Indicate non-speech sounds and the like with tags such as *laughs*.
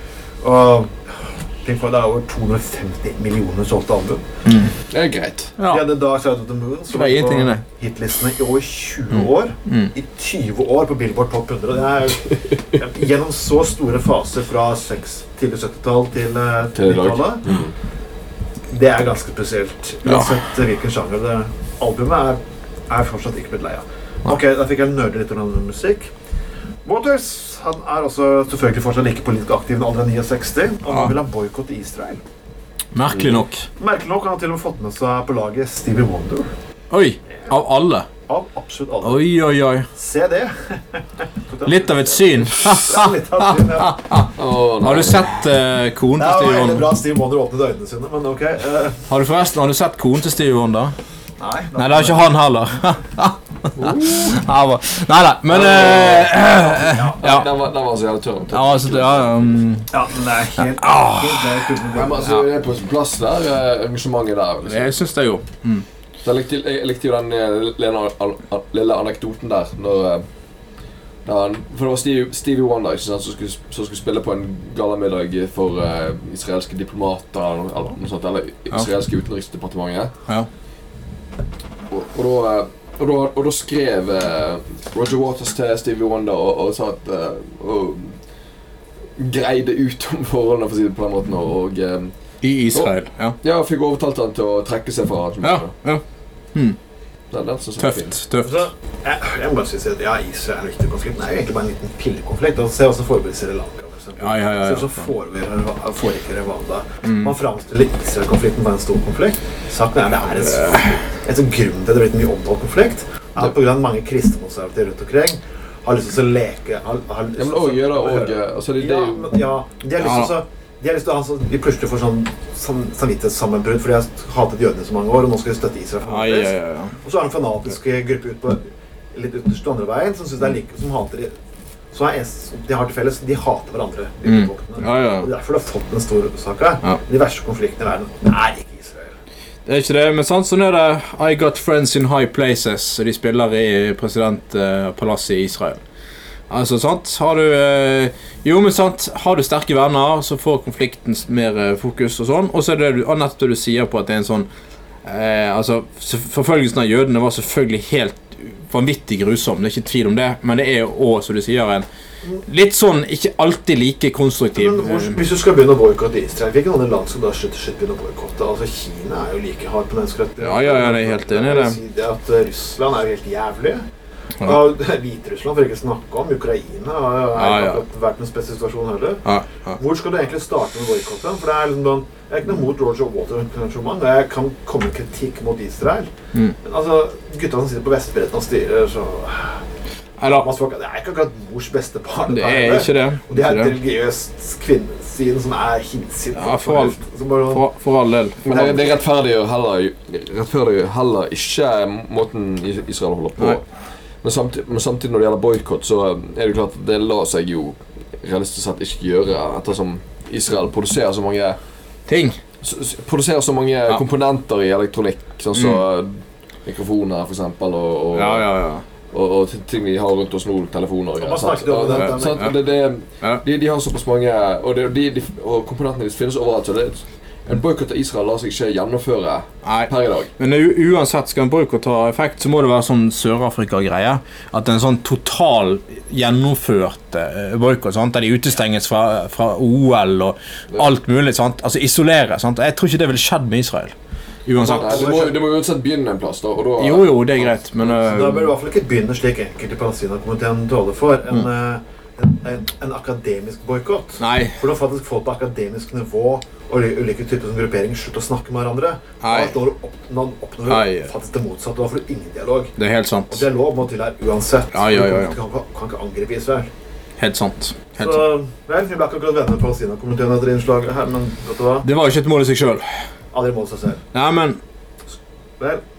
Og Pink Floyd har over 250 millioner solgte album. Mm. Det er greit. De Ja. hadde Dark Side of the Moon, som Det er var ingenting i på det. hitlistene i over 20 år. Mm. I 20 år på Billboard Top 100. Det er *laughs* jo- gjennom så store faser fra 6 tidlig 70-tall til eh, Til i dag. 90-tallet. Mm. Det er ganske spesielt. Ja. Uansett eh, hvilken sjanger det albumet er, er jeg fortsatt ikke blitt lei av. Nei. Ok, Da fikk jeg nerde litt om musikk. Waters han er også selvfølgelig fortsatt like politisk aktiv i den alderen 69, og nå Ja. vil han boikotte Israel. Merkelig nok. Merkelig nok har han til og med fått med seg på laget Stevie Wonder. Oi! Av alle. Av absolutt alle. Oi, oi, oi. Se det! *laughs* *laughs* Litt av et syn. *laughs* Ja, litt av sin, ja. Å, nei. Har du sett eh, konen Det til er jo Stevie veldig Wonder? bra at Stevie Wonder åpnet øynene sine, men ok. eh, Har du forresten har du sett konen til Stevie Wonder? nei, Nei, det har ikke han heller. *laughs* Nei da, men eh, *clears throat* Ja, Ja. Den, var, den var så jævlig tørr. Ja, altså, ja, um, ja, men det er helt, Ah. helt det kunne Nei, men vært. altså, det er på sin plass der, eh, arrangementet der. Liksom. jeg syns det, jo. Så jeg, likte, jeg likte jo den eh, lille, an- an- lille anekdoten der. Når, eh, da han, for det var Stevie, Stevie Wonder ikke sant, som, skulle, som skulle spille på en gallamiddag for eh, israelske diplomater eller noe, eller noe sånt. Eller israelske utenriksdepartementet. Ja. Og, og, da, eh, og, da, og da skrev eh, Roger Waters til Stevie Wonder og, og sa at eh, og, Greide ut om forholdene, for å si det på den måten. Og, og eh, I Israel. Ja. ja, fikk overtalt han til å trekke seg fra ja, arrangementet. ja. Den, den synes jeg var fin. Tøft. tøft. Så, jeg, jeg må bare si at ja, Israel er en viktig konflikt. men Det er jo egentlig bare en liten pillekonflikt. Og se hva som foregår i Sri Lanka. for eksempel. Ja, ja, ja, ja. Mm. Se hva som foregår- foregår i Rwanda. Man framstiller Israel-konflikten som en stor konflikt. Saken er det er en stor Øh. En sånn grunn til at det er blitt en mye omtalt konflikt, er at på grunn av at mange kristenkonservative rundt omkring har lyst til å leke har, har lyst Ja, men til å- også jøder og eh, altså, det, det er Ja, jo men, ja. De har lyst til å så- de har lyst til å ha sånn De plutselig får sånn sam- samvittighetssammenbrudd fordi de har hatet jødene i så mange år, og nå skal de støtte Israel. for Ai, noe pris. ai, ai, ai. Og så er det en fanatisk gruppe ut på litt ytterst andre veien som synes det er like, som hater de. Så er eneste som de har til felles, de hater hverandre. de Mm. folkene. Ja, ja. Og det er derfor det har fått den store sak her. Ja. De verste konfliktene i verden det er ikke Israel. Det er ikke det, men sant, sånn er det. I Got Friends in High Places, og de spiller i presidentpalasset i Israel. Altså, sant? Har du eh, Jo, men sant, har du sterke venner, så får konflikten s- mer eh, fokus og sånn. Og så er det du, og nettopp det du sier på at det er en sånn eh, Altså, s- forfølgelsen av jødene var selvfølgelig helt vanvittig grusom, det er ikke tvil om det, men det er jo òg, som du sier, en litt sånn ikke alltid like konstruktiv Men hvor, eh, hvis du skal begynne å boikotte Israel, hvilke andre land skal da slutte slutte begynne å boikotte? Altså, Kina er jo like hard på menneskerettigheter. Ja, ja, ja, jeg er helt enig i det. Jeg vil si det at eh, Russland er jo helt jævlig. Ja. Og *laughs* Hviterussland for ikke å snakke om. Ukraina har jo Ja, ja. akkurat vært en spesiell situasjon heller. ja, ja. Hvor skal du egentlig starte med boikotten? For det er liksom sånn, Jeg er ikke noe mot Roger Water-engasjement. Det kan komme kritikk mot Israel. Mm. Men altså, gutta som sitter på Vestbredden og styrer, så Eller Man skal- Det er ikke akkurat mors beste barn. Det er ikke det. Og det er et Ikke det. religiøst kvinnesyn som er hinsides. Ja, for all- Som bare sånn- For, for all del. Men det, det rettferdiggjør heller, rettferdiggjør heller ikke måten Is- Israel holder på. Nei. Men samtidig, men samtidig når det gjelder boikott, så eh, er det jo klart at det lar seg jo realistisk sett ikke gjøre, ettersom Israel produserer så mange, Ting. s- s- produserer så mange komponenter i elektronikk, sånn som mikrofoner for eksempel, og, og, Ja, ja, ja. og, og t- ting vi har rundt oss nå, telefoner og Og man snakket jo om sant? det, Ja, sant? ja. Det, det, Ja. de, de har såpass mange Og, det, de, de, og komponentene deres finnes overalt. Så det, en boikott av Israel lar seg ikke gjennomføre Nei. per i dag. Men u- uansett skal en boikott ha effekt, så må det være sånn Sør-Afrika-greie. At det er en sånn total gjennomført eh, boikott, sant, der de utestenges fra, fra OL og alt mulig. sant, Altså isolere. sant, Jeg tror ikke det ville skjedd med Israel. Nei, Uansett. det, må, det må uansett begynne en plass, da. Og da Jo, jo, det er greit, men Så Da bør eh, det i hvert fall ikke begynne slik enkelte Palestina-komiteen tåler for. Mm. En, eh, en, en, en akademisk boikott. Nei. Hvordan faktisk folk på akademisk nivå og i ulike typer som grupperinger slutter å snakke med hverandre. Nei. Da oppnår, oppnår, oppnår Nei. faktisk det motsatte. Da får du ingen dialog. Det er helt sant. Og dialog må til her uansett. Ja, ja, ja, ja. Du kan, ikke- kan ikke angripe Israel. Helt sant. Helt sant. Så vel, vi ble ikke akkurat venner med Palestina-komiteen etter innslaget her, men vet du hva? Det var jo ikke et mål i seg sjøl. Aldri mål seg selv. Nei, men Vel,